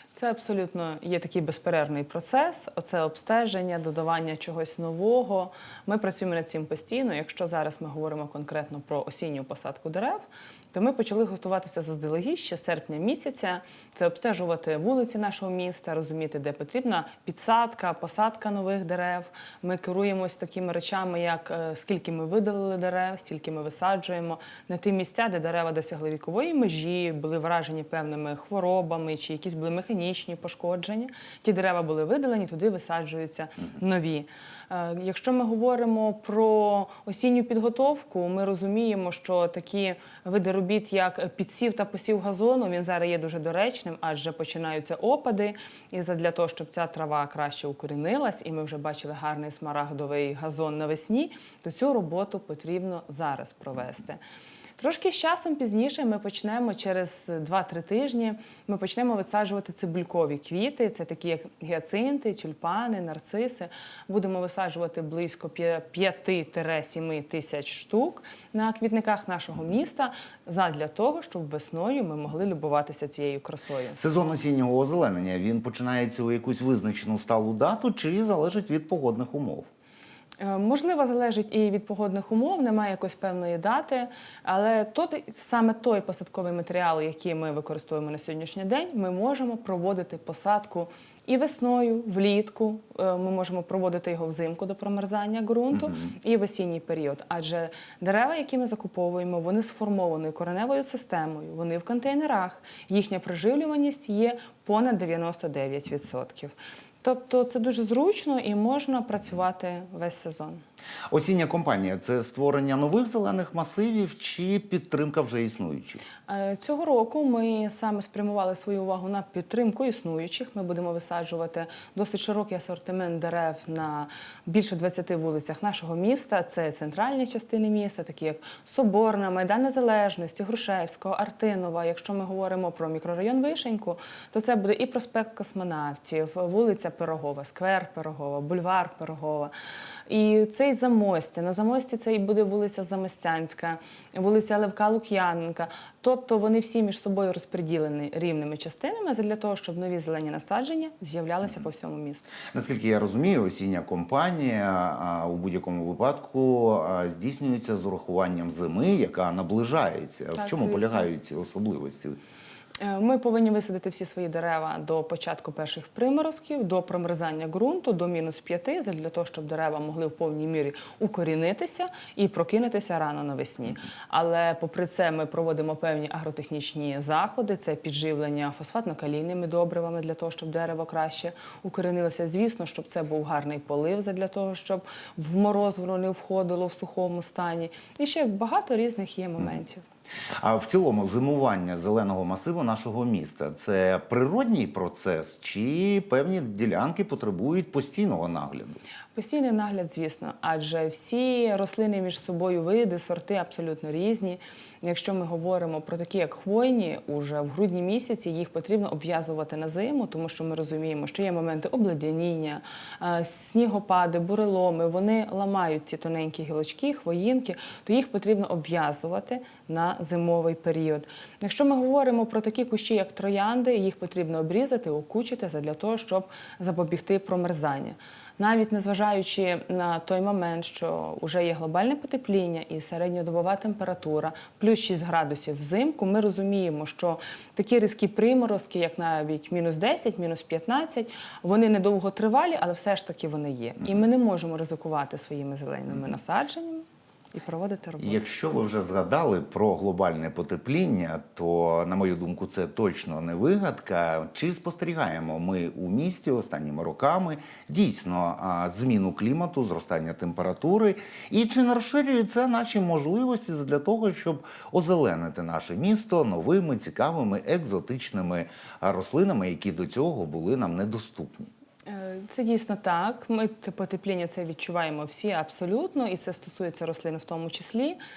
Це абсолютно є такий безперервний процес. Оце обстеження, додавання чогось нового. Ми працюємо над цим постійно. Якщо зараз ми говоримо конкретно про осінню посадку дерев, то ми почали готуватися заздалегідь ще серпня місяця. Це обстежувати вулиці нашого міста, розуміти, де потрібна підсадка, посадка нових дерев. Ми керуємось такими речами, як е, скільки ми видалили дерев, стільки ми висаджуємо на ті місця, де дерева досягли вікової межі, були вражені певними хворобами чи якісь були механічні пошкодження. Ті дерева були видалені, туди висаджуються нові. Е, Якщо ми говоримо про осінню підготовку, ми розуміємо, що такі види робіт, як підсів та посів газону, він зараз є дуже доречним, адже починаються опади. І для того, щоб ця трава краще укорінилась, і ми вже бачили гарний смарагдовий газон навесні, то цю роботу потрібно зараз провести. Трошки з часом пізніше ми почнемо через 2-3 тижні. Ми почнемо висаджувати цибулькові квіти. Це такі як гіацинти, тюльпани, нарциси. Будемо висаджувати близько 5-7 тисяч штук на квітниках нашого міста задля того, щоб весною ми могли любуватися цією красою. Сезон осіннього озеленення він починається у якусь визначену сталу дату чи залежить від погодних умов? Е, Можливо, залежить і від погодних умов, немає якоїсь певної дати, але тут саме той посадковий матеріал, який ми використовуємо на сьогоднішній день, ми можемо проводити посадку і весною, влітку. Е, Ми можемо проводити його взимку до промерзання ґрунту і в осінній період. Адже дерева, які ми закуповуємо, вони сформовані кореневою системою, вони в контейнерах. Їхня приживлюваність є понад 99%. Тобто це дуже зручно і можна працювати весь сезон. Осіння компанія це створення нових зелених масивів чи підтримка вже існуючих? Е, Цього року ми саме спрямували свою увагу на підтримку існуючих. Ми будемо висаджувати досить широкий асортимент дерев на більше 20 вулицях нашого міста. Це центральні частини міста, такі як Соборна, Майдан Незалежності, Грушевського, Артинова. Якщо ми говоримо про мікрорайон Вишеньку, то це буде і проспект космонавтів, вулиця Пирогова, сквер Пирогова, бульвар Пирогова. І цей замостя. На замості це і буде вулиця Замостянська, вулиця Левка Лук'яненка. Тобто вони всі між собою розподілені рівними частинами для того, щоб нові зелені насадження з'являлися по всьому місту. Наскільки я розумію, осіння компанія у будь-якому випадку здійснюється з урахуванням зими, яка наближається. Так, в чому звісно. полягають ці особливості? Е, Ми повинні висадити всі свої дерева до початку перших приморозків, до промерзання ґрунту, до мінус 5, для того, щоб дерева могли в повній мірі укорінитися і прокинутися рано навесні. Але попри це ми проводимо певні агротехнічні заходи, це підживлення фосфатно-калійними добривами для того, щоб дерево краще укорінилося. Звісно, щоб це був гарний полив для того, щоб в мороз воно не входило в сухому стані. І ще багато різних є моментів. А в цілому зимування зеленого масиву нашого міста це природній процес, чи певні ділянки потребують постійного нагляду? Постійний нагляд, звісно, адже всі рослини між собою види, сорти абсолютно різні. Якщо ми говоримо про такі, як хвойні, уже в грудні місяці їх потрібно обв'язувати на зиму, тому що ми розуміємо, що є моменти обледяніння, е, снігопади, буреломи. Вони ламають ці тоненькі гілочки, хвоїнки, то їх потрібно обв'язувати на зимовий період. Якщо ми говоримо про такі кущі, як троянди, їх потрібно обрізати, окучити для того, щоб запобігти промерзання. Навіть незважаючи на той момент, що вже є глобальне потепління і середньодобова температура, плюс 6 градусів взимку, ми розуміємо, що такі різкі приморозки, як навіть мінус 10, мінус 15, вони недовго тривалі, але все ж таки вони є. І ми не можемо ризикувати своїми зеленими насадженнями. І проводити роботу. Якщо ви вже згадали про глобальне потепління, то на мою думку, це точно не вигадка. Чи спостерігаємо ми у місті останніми роками дійсно зміну клімату, зростання температури, і чи не розширює це наші можливості для того, щоб озеленити наше місто новими цікавими екзотичними рослинами, які до цього були нам недоступні? Це дійсно так. Ми те- потепління це відчуваємо всі абсолютно, і це стосується рослин в тому числі.